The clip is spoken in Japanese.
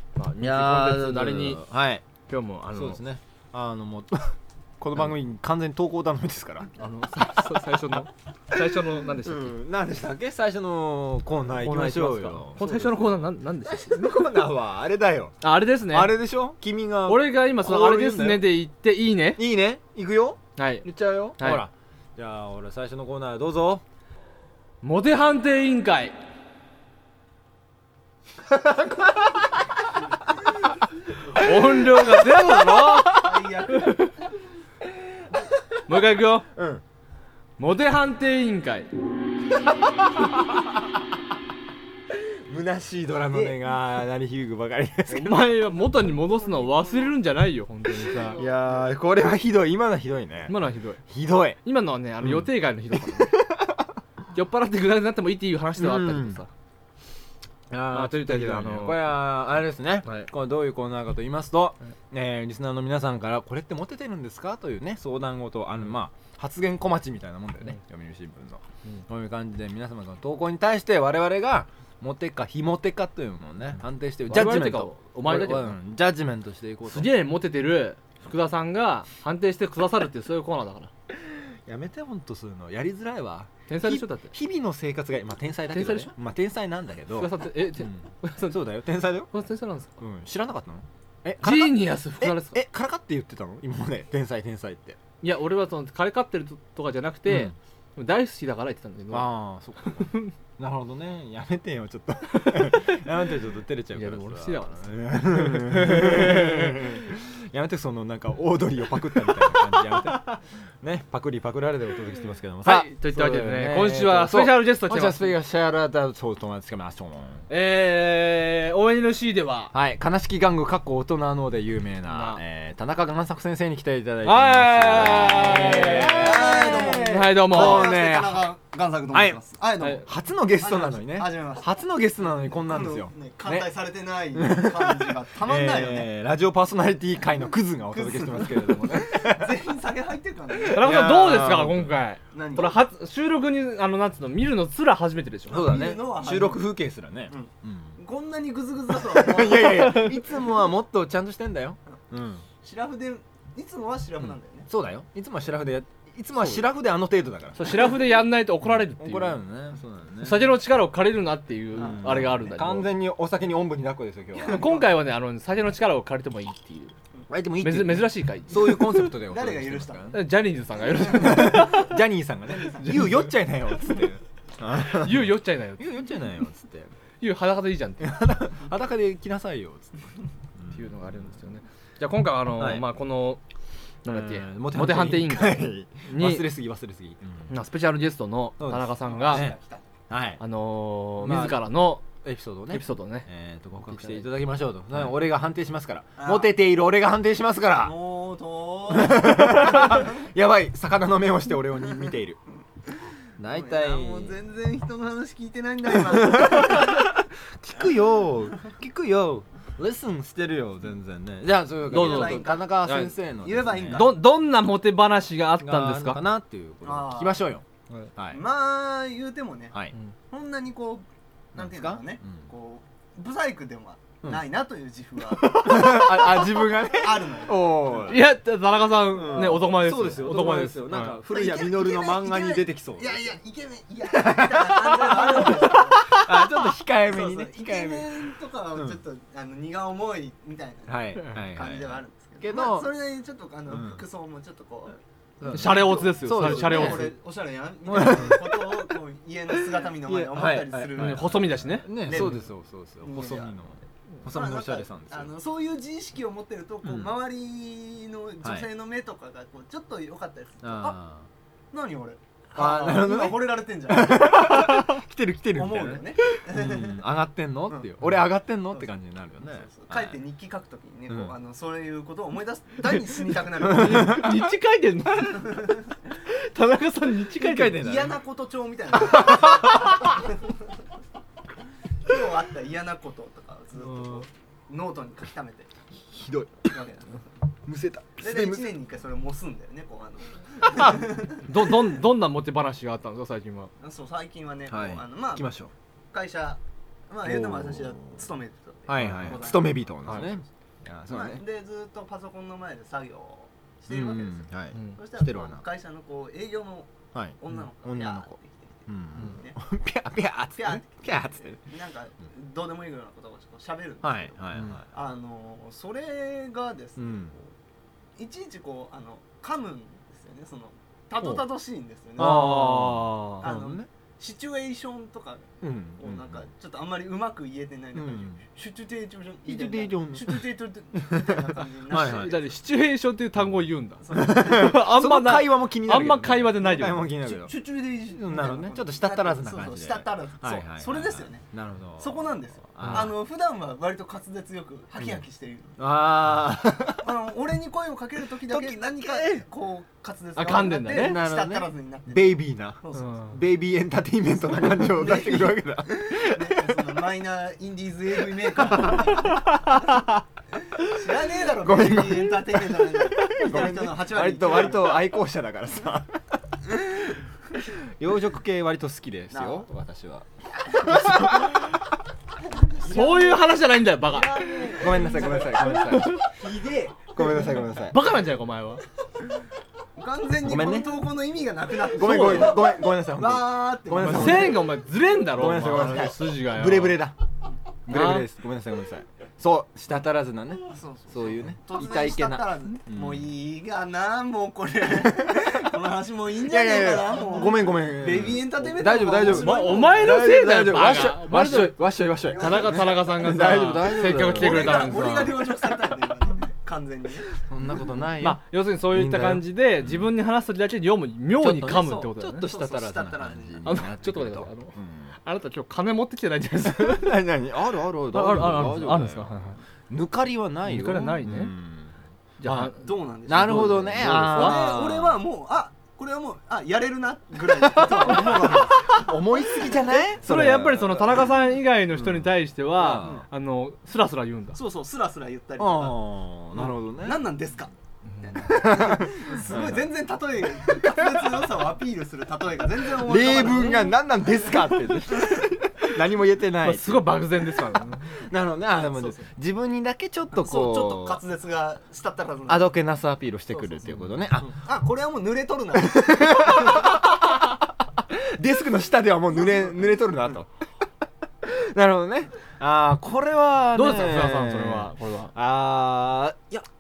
まあ、人気本当にコンテンツ誰にはい今日もあそう のですねあのもうこの番組完全に投稿頼みですからあのささ 最初の最初の何でしたっけ、ん何でしたっけ最初のコーナーコ行ーナきーまいきしまょすうかよこの最初のコーナーなんなんでしたっけコーナーはあれだよああれですねあれでしょ君が俺が今その「あれですね」俺で言っていいねいいね行くよはい言っちゃうよはいほらじゃあ俺最初のコーナーどうぞモテ判定委員会音量がゼロだろもう一回いくようんモテ判定委員会虚しいドラム音が鳴り響くばかりですけお前は元に戻すのを忘れるんじゃないよ本当にさどいやーこれはひどい今のはひどいね今のはひどいひどい今のはねあの予定外のひどさ、酔っ払ってグダグダになってもいいっていう話ではあったけどさ、あーというわけであのこれはあれですね、はいこれどういうコーナーかと言いますと、えーリスナーの皆さんからこれってモテてるんですかというね相談事あの、まあ、発言小町みたいなもんだよね、読売新聞の、うんこういう感じで皆様の投稿に対して我々がモテか非モテかというのをね判定してジャッジメント我々ってかお前だけどうんジャッジメントしていこうとすげえモテてる福田さんが判定してくださるっていうそういうコーナーだからやめてほんとするのやりづらいわ天才でしょだって日々の生活が、まあ、天才だけど、ね、天才でまあ、天才なんだけど、福田さんってえてうん福田さんそうだよ天才だよ、福田先生なんですかうん、知らなかったのえジーニアス福え田ですかえからかって言ってたの今まで天才天才 っていや俺はその彼飼ってるとかじゃなくて、大好きだから言ってたんだけどああそっかなるほどねやめてよ ちょっとやめてよちょっと照れちゃうからいやでも俺さ好きだからやめてそのなんかオードリーをパクったみたいな感じやめ てねパクリパクられでお届けしてますけどもさはあいといったわけでそうだねよ今週はスペシャルゲストそ来う今て週はまスペシすャルシャラダそうとまつけましょうえー、ONC でははい悲しき玩具かっこ大人ので有名なな、えー、田中贋作先生に来ていただいていますはいイエーイはいどうもどうもはうね贋作と申します。はい、どうはもい。初のゲストなのにねはじめまして初のゲストなのにこんなんですよ、ね艦隊されてない感じがたまんないよね。えーラジオパーソナリティ界のクズがお届けしてますけれどもね全員酒入ってるからね。田中さんいやーどうですか今回何これ初収録にあのなんつうの見るのすら初めてでしょそうだ見ねるのは初めて収録風景すらね、こんなにグズグズだとは思わないいやいやいやいつもはもっとちゃんとしてんだよ、うん、シラフで、いつもはシラフなんだよね。そうだよいつもはシラフでやいつもはシラフであの程度だからそうシラフでやんないと怒られるっていう怒られるのねそうだね酒の力を借りるなっていううんあれがあるんだけ完ど全にお酒におんぶに抱っこですよ今日 は今回はねあの酒の力を借りてもいいっていうえでもいいってめず珍し い回そういうコンセプトでお誰届がけして許ましすたからのねジャニーズさんがよろしジャニーさんがね「言う酔っちゃいなよ」っつってく言う酔っちゃいなよ「言う酔っちゃいなよ」っつって言う裸でいいじゃんって「裸で来なさいよ」っつってっていうのがあるんですよねじゃあ今回はあの、はいまあこのなんだっけうんモテ判定委員会に 忘れすぎ忘れすぎ、まあスペシャルゲストの田中さんが、そうですね来たはいあのーまあ自らのエピソードをねエピソードをねえー、と告白していただきましょうと、はい俺が判定しますからあーモテている俺が判定しますからもうとやばい魚の目をして俺をに見ている大体もう全然人の話聞いてないんだ今。聞くよ聞くよレッスンしてるよ全然ねじゃあそういうわけでどうぞどうぞ田中先生のですね、言えばいいんだどどんなモテ話があっがあたんでするのかかなっていうことを聞きましょうよはいまあ、言うてもね、はいそんなにこう、なんていうんだろうねなんです。かこう、ブサイクでもないなという自負は ああ自分がねあるのよ。おいや田中さん、ね男前ですそうですよ男前ですよなんかは古谷実の漫画に出てきそういやいや、イケメン、いや、みたいな感じがあるんですよあちょっと控えめそうにそうねイケメンとかはちょっと、あの荷が重いみたいなはいはい感じではあるんですけど、けどまあそれなりにちょっとあの、うん服装もちょっとこいシャレオツですよそうですねシャう、レオねこツれおしゃれやんみたいなことをこう家の姿見の前で思ったりする、はいはいうん細身だしねねねそうですそうですそうですうん細身の細ま身のあなおんしゃれさんですかよあのそういう自意識を持ってるとこう、うん周りの女性の目とかがこうちょっと良かったりすると、ああ何俺あーなるほどね今惚れられてんじゃ んー来てる来てるみ思たういよなねねうん上がってんのっていううん俺上がってんのって感じになるよねそうそう書いて日記書くときにね、こうんうあのそういうことを思い出す第に死にたくなる 日記書いてんの田中さん日記書いてんの嫌なこと帳みたい な今日あった嫌なこととかをずっとこうノートに書き溜めてひどいるわけだよむせた大体1年に1回それを模すんだよねこうあのどどんどんなモテ話があったんですか最近はそう最近はね、はいこうあのま行あきましょ会社まあ言うても私は勤めてうたはいはい勤め人ですはねあそうまあねでずっとパソコンの前で作業をしているわけですよ、はいうんそしたしてるらわこなう会社のこう営業のはい女の子がうんピャ女ーのっ子て来てうん ピャーきて、ね、ピャーっつってピャーっピャーつってなんかどうでもいいようなことをこう喋るんですけど、はいはいはあのそれがですいね、んいちいちこうあの噛むんですよねそのたどたどしいんですよねあああなのるほどねシチュエーションとかうんをなんかちょっとあんまりうまく言えてない中に、うんシュチュテーションシチュテーションシュチュテーションみたいな感じになって、はいはいだってシチュエーションっていう単語を言うんだそのあんそまのな会話も気になあるんけどまね会話でないよ会話も気になるシけどュシュチュテーションなるほどねちょっと舌足らずな感じでそうそう舌足らず、はいはいはいはいそうそれですよねなるほどそこなんですよあーあの普段は割と滑舌よくハキハキしている、あああの俺に声をかける時だけ時何かこう滑舌あ噛んでんだねなってなるほどね舌足らずになってるベイビーなそうそうそううんベイビーエンターテインメントな感じを出してくるわけだねそのマイナーインディーズ AV メーカー 知らねえだろごめんごベイビーエンターテインメントなんて人々の8割割と割と愛好者だからさ 洋食系割と好きですなよあ私はそういう話じゃないんだよバカごめんなさいごめんなさいごめんなさいひでえごめんなさいごめん なさいバカなんじゃないかお前は完全にごこめんねの投稿の意味がなくなってごめんごめんごめんごめんなさい本わーってごめんなさい線がお前ずれんだろごめんなさいお前ごめんなさい筋が当よにブレブレだブレブレですごめんなさいごめんなさいそう舌足らずなねそうそういうね突然痛いけな舌足らずねうんもういいがなも うこれこの話もういいんいじゃやいねやいえかやなもうごめんごめんベイビーエンターテインメント大丈夫大丈お夫前お前のせいだ大丈よ夫バカわっしょいわっしょいわっしょいわっしょい田中田中さんがさ大丈夫大丈夫せっかく来てくれ俺たがのに俺さが領職されたんだよ今ね 完全にねそんなことないよ まあ要するにそういった感じで自分に話す時だけ読む妙に噛むってことだちょよっねと舌足らずな感じになあてのちょっと待ってくださいあのくるうんあなた今日金持ってきてないじゃないですかなになにあるある大丈夫あるあるあ大るあ丈夫るあるんですかはいはい抜かりはないよ抜かりはないねうんじゃあどうなんでしょうなるほどね俺あー俺はもうあこれはもうあやれるなぐらいのことは思うわ けです思いすぎじゃない それはやっぱりその田中さん以外の人に対しては、あのスラスラ言うんだそうそうスラスラ言ったりとかああなるほどね何なんですかみたいな すごい全然例え滑舌の良さをアピールする例えが全然思い浮例かばない文が何なんですかって 何も言えてまなあいすごい漠然ですからねなるほどねあでもそうそう自分にだけちょっとそこううちょっと滑舌がしたったらずあどけなすアピールをしてくるっていうことねああこれはもう濡れとるなデスクの下ではもう濡れ濡れとるなと なるほどねああこれはねどうですか福田さんそれはこれはああいや